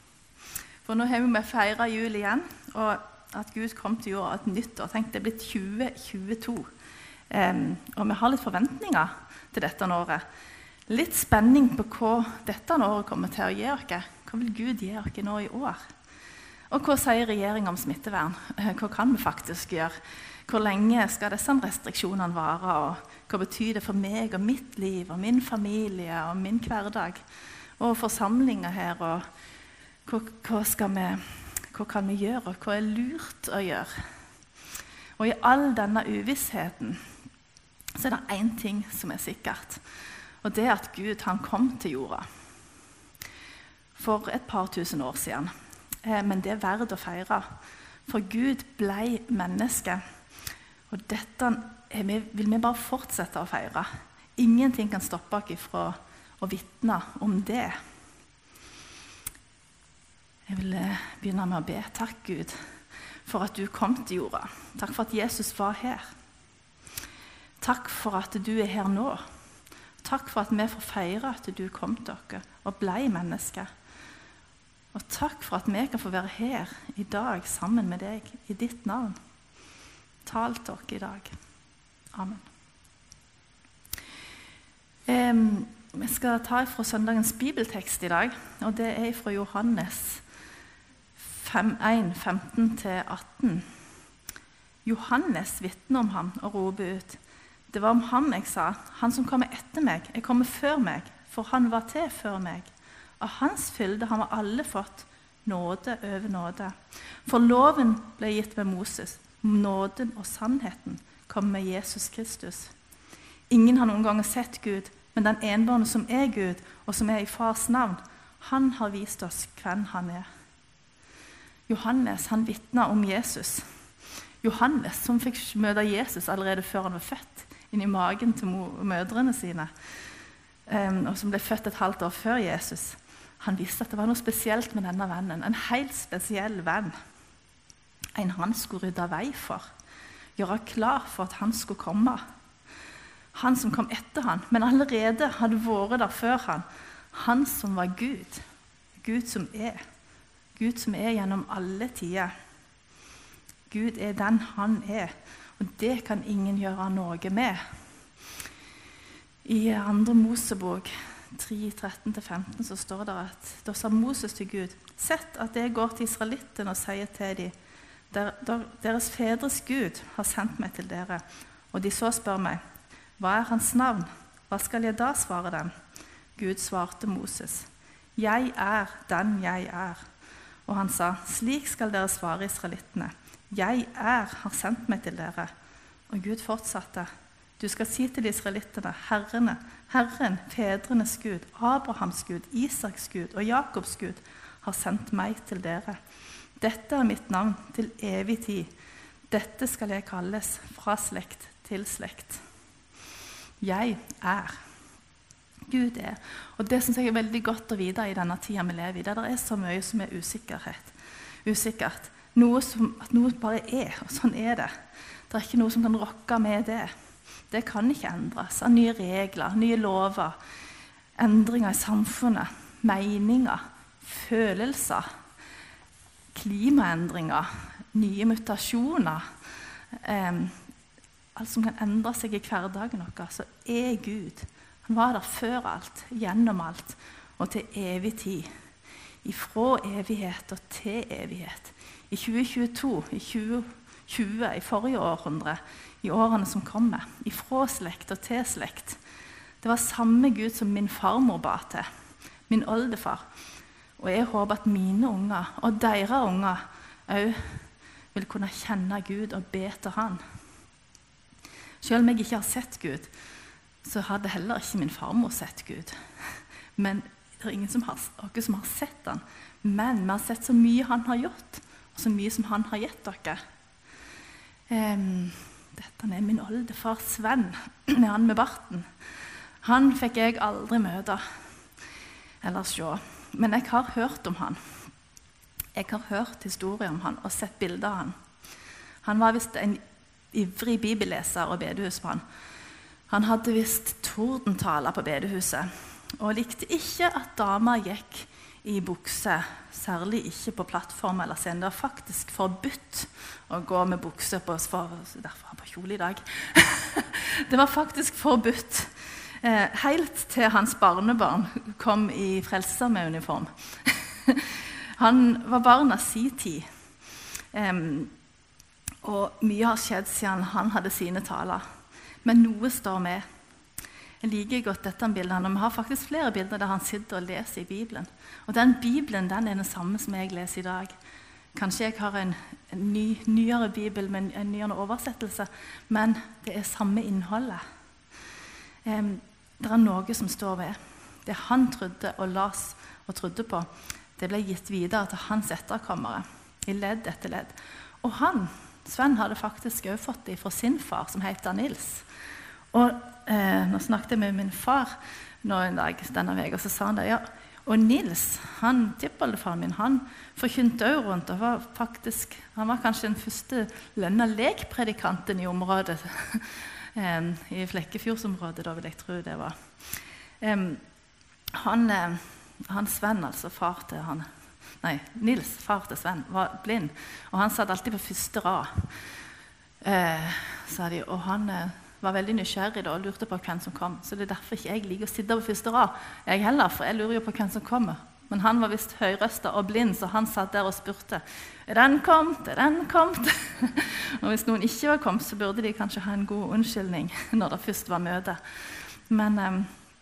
For nå har vi feira jul igjen, og at Gud kom til jorda et nyttår. Tenk, det er blitt 2022. Um, og vi har litt forventninger til dette året. Litt spenning på hva dette året kommer til å gi oss. Hva vil Gud gi oss nå i år? Og hva sier regjeringa om smittevern? Eh, hva kan vi faktisk gjøre? Hvor lenge skal disse restriksjonene vare? Og hva betyr det for meg og mitt liv og min familie og min hverdag? Og forsamlinger her. og hva, hva, vi, hva kan vi gjøre, og hva er lurt å gjøre? Og i all denne uvissheten så er det én ting som er sikkert. Og det er at Gud han kom til jorda for et par tusen år siden. Eh, men det er verdt å feire. For Gud ble menneske. Og dette vi, vil vi bare fortsette å feire. Ingenting kan stoppe oss fra å vitne om det. Jeg vil eh, begynne med å be. Takk, Gud, for at du kom til jorda. Takk for at Jesus var her. Takk for at du er her nå. Takk for at vi får feire at du kom til oss og ble menneske. Og takk for at vi kan få være her i dag sammen med deg i ditt navn. Tal til oss i dag. Amen. Um, vi skal ta fra søndagens bibeltekst i dag, og det er fra Johannes 1, 15-18. Johannes vitner om ham og roper ut. Det var om ham jeg sa, han som kommer etter meg, jeg kommer før meg, for han var til før meg. Av hans fylde har vi alle fått nåde over nåde. For loven ble gitt med Moses, nåden og sannheten kom med Jesus Kristus. Ingen har noen ganger sett Gud, men den enbårne som er Gud, og som er i Fars navn, han har vist oss hvem han er. Johannes han vitna om Jesus. Johannes som fikk møte Jesus allerede før han var født, inni magen til mødrene sine, og som ble født et halvt år før Jesus. Han visste at det var noe spesielt med denne vennen. En helt spesiell venn. En han skulle rydde vei for. Gjøre klar for at han skulle komme. Han som kom etter han, men allerede hadde vært der før han. Han som var Gud. Gud som er. Gud som er gjennom alle tider. Gud er den han er, og det kan ingen gjøre noe med. I 2. Mosebok 3.13-15 så står det at da sa Moses til Gud.: Sett at jeg går til israelittene og sier til dem:" der, der, Deres fedres Gud har sendt meg til dere. Og de så spør meg, hva er hans navn? Hva skal jeg da svare dem? Gud svarte Moses, jeg er den jeg er. Og han sa, 'Slik skal dere svare israelittene.' 'Jeg er, har sendt meg til dere.' Og Gud fortsatte. Du skal si til israelittene, Herrene, Herren, fedrenes Gud, Abrahams Gud, Isaks Gud og Jakobs Gud, har sendt meg til dere. Dette er mitt navn til evig tid. Dette skal jeg kalles fra slekt til slekt. Jeg er. Gud er. Og Det synes jeg er veldig godt å vite i denne tida vi lever i, der det er så mye som er usikkerhet. usikkert. Noe som, at noe bare er, og sånn er det. Det er ikke noe som kan rokke med det. Det kan ikke endres av nye regler, nye lover, endringer i samfunnet, meninger, følelser, klimaendringer, nye mutasjoner. Eh, alt som kan endre seg i hverdagen vår, så er Gud han var der før alt, gjennom alt og til evig tid. Ifra evighet og til evighet. I 2022, i 2020, i forrige århundre, i årene som kommer. Ifra slekt og til slekt. Det var samme Gud som min farmor ba til, min oldefar. Og jeg håper at mine unger og deres unger òg vil kunne kjenne Gud og be til Han. Selv om jeg ikke har sett Gud, så hadde heller ikke min farmor sett Gud. Men det er ingen som har, dere som har sett han. Men vi har sett så mye han har gjort, og så mye som han har gitt dere. Um, dette er min oldefar Sven, med han med barten. Han fikk jeg aldri møte eller se. Men jeg har hørt om han. Jeg har hørt historier om han og sett bilder av han. Han var visst en ivrig bibelleser og bedehusmann. Han hadde visst tordentaler på bedehuset. og likte ikke at damer gikk i bukse, særlig ikke på plattform eller scene. Det var faktisk forbudt å gå med bukse på Derfor har jeg på kjole i dag. det var faktisk forbudt. Eh, helt til hans barnebarn kom i frelser med uniform. han var barn av si tid. Og mye har skjedd siden han hadde sine taler. Men noe står med. Jeg liker godt dette bildet. og Vi har faktisk flere bilder der han sitter og leser i Bibelen. Og den Bibelen den er den samme som jeg leser i dag. Kanskje jeg har en, en ny, nyere bibel med en nyere oversettelse, men det er samme innholdet. Um, det er noe som står ved. Det han trodde og las og trodde på, det ble gitt videre til hans etterkommere i ledd etter ledd. Og han, Sven, hadde faktisk òg fått det fra sin far, som heter Nils. Og eh, Nå snakket jeg med min far nå en dag denne uka, og så sa han det. ja, og Nils, han tippoldefaren min, han forkynte òg rundt. og var faktisk, Han var kanskje den første lønna lekpredikanten i området. I Flekkefjordsområdet, da vil jeg tro det var. Han, han Sven, altså far til han Nei, Nils, far til Sven, var blind. Og han satt alltid på første rad, eh, sa de. Og han eh, var veldig nysgjerrig da, og lurte på hvem som kom. Så det er derfor ikke jeg liker å sitte på første rad, jeg heller, for jeg lurer jo på hvem som kommer. Men han var visst høyrøsta og blind, så han satt der og spurte. Er den kommet? Er den kommet? og hvis noen ikke var kommet, så burde de kanskje ha en god unnskyldning når det først var møte. Men, um,